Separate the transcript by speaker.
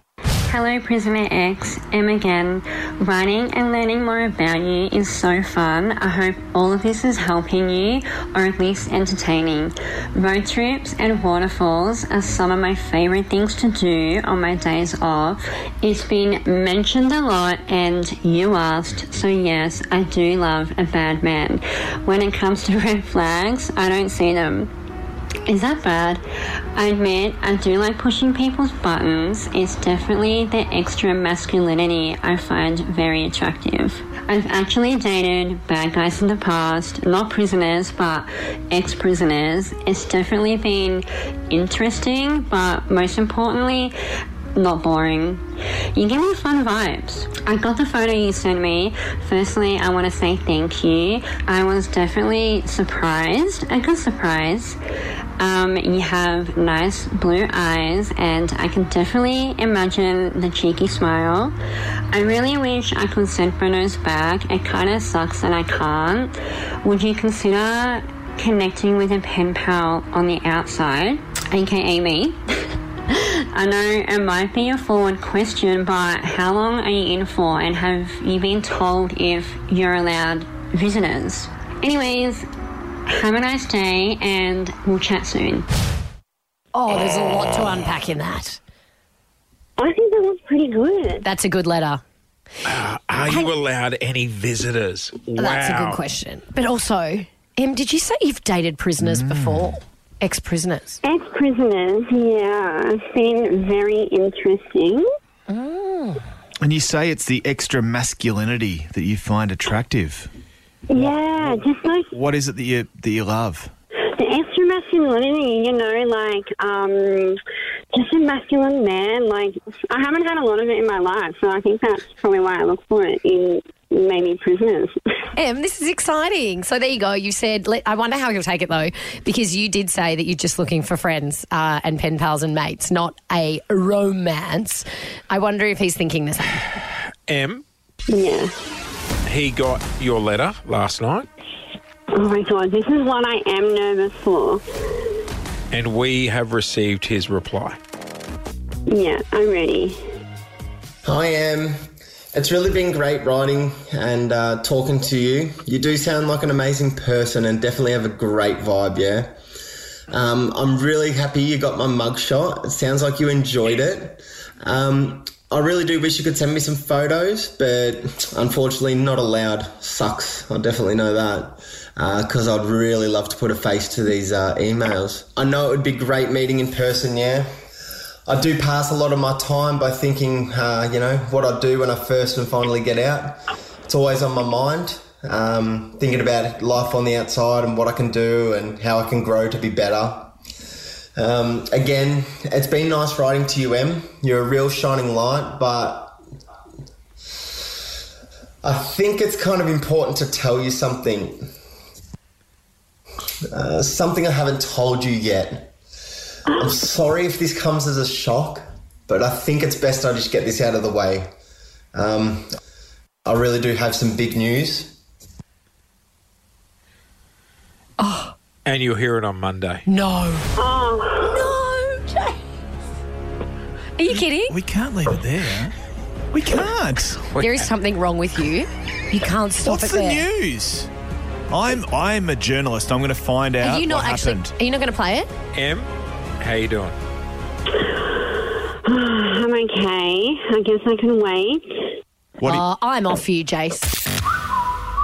Speaker 1: Hello, Prisoner X. M again. Writing and learning more about you is so fun. I hope all of this is helping you, or at least entertaining. Road trips and waterfalls are some of my favorite things to do on my days off. It's been mentioned a lot, and you asked, so yes, I do love a bad man. When it comes to red flags, I don't see them. Is that bad? I admit I do like pushing people's buttons. It's definitely the extra masculinity I find very attractive. I've actually dated bad guys in the past, not prisoners, but ex prisoners. It's definitely been interesting, but most importantly, not boring. You give me fun vibes. I got the photo you sent me. Firstly, I want to say thank you. I was definitely surprised, a good surprise. Um, you have nice blue eyes, and I can definitely imagine the cheeky smile. I really wish I could send photos back. It kind of sucks that I can't. Would you consider connecting with a pen pal on the outside, aka me? I know it might be a forward question, but how long are you in for, and have you been told if you're allowed visitors? Anyways, have a nice day, and we'll chat soon.
Speaker 2: Oh, there's a lot to unpack in that.
Speaker 3: I think that was pretty good.
Speaker 2: That's a good letter.
Speaker 4: Uh, are you allowed any visitors? Wow.
Speaker 2: That's a good question. But also, Em, did you say you've dated prisoners mm. before? Ex prisoners?
Speaker 3: Ex prisoners, yeah. It's been very interesting.
Speaker 5: And you say it's the extra masculinity that you find attractive.
Speaker 3: Yeah, just like
Speaker 5: What is it that you that you love?
Speaker 3: the extra masculinity, you know, like um, just a masculine man. Like I haven't had a lot of it in my life, so I think that's probably why I look for it in maybe prisoners.
Speaker 2: Em, this is exciting. So there you go. You said, let, I wonder how he'll take it though, because you did say that you're just looking for friends uh, and pen pals and mates, not a romance. I wonder if he's thinking the same.
Speaker 4: M,
Speaker 3: yeah.
Speaker 4: he got your letter last night,
Speaker 3: Oh my god, this is what I am nervous for.
Speaker 4: and we have received his reply.
Speaker 3: Yeah, I'm ready.
Speaker 6: I am. It's really been great writing and uh, talking to you. You do sound like an amazing person and definitely have a great vibe, yeah? Um, I'm really happy you got my mugshot. It sounds like you enjoyed it. Um, I really do wish you could send me some photos, but unfortunately, not allowed. Sucks. I definitely know that. Because I'd really love to put a face to these uh, emails. I know it would be great meeting in person, yeah. I do pass a lot of my time by thinking, uh, you know, what I do when I first and finally get out. It's always on my mind, um, thinking about life on the outside and what I can do and how I can grow to be better. Um, again, it's been nice writing to you, Em. You're a real shining light, but I think it's kind of important to tell you something. Uh, something I haven't told you yet. I'm sorry if this comes as a shock, but I think it's best I just get this out of the way. Um, I really do have some big news. Oh.
Speaker 4: And you'll hear it on Monday.
Speaker 2: No.
Speaker 3: Oh,
Speaker 2: No, Jace. Are you kidding?
Speaker 5: We can't leave it there. We can't.
Speaker 2: There is something wrong with you. You can't stop
Speaker 5: What's
Speaker 2: it
Speaker 5: the
Speaker 2: there.
Speaker 5: news? I'm I'm a journalist. I'm going to find out
Speaker 2: Are you not
Speaker 5: what
Speaker 2: actually?
Speaker 5: happened.
Speaker 2: Are you not going to play it?
Speaker 4: Em, how you doing?
Speaker 3: I'm okay. I guess I can wait.
Speaker 5: What do you-
Speaker 2: Oh, I'm off for you, Jace.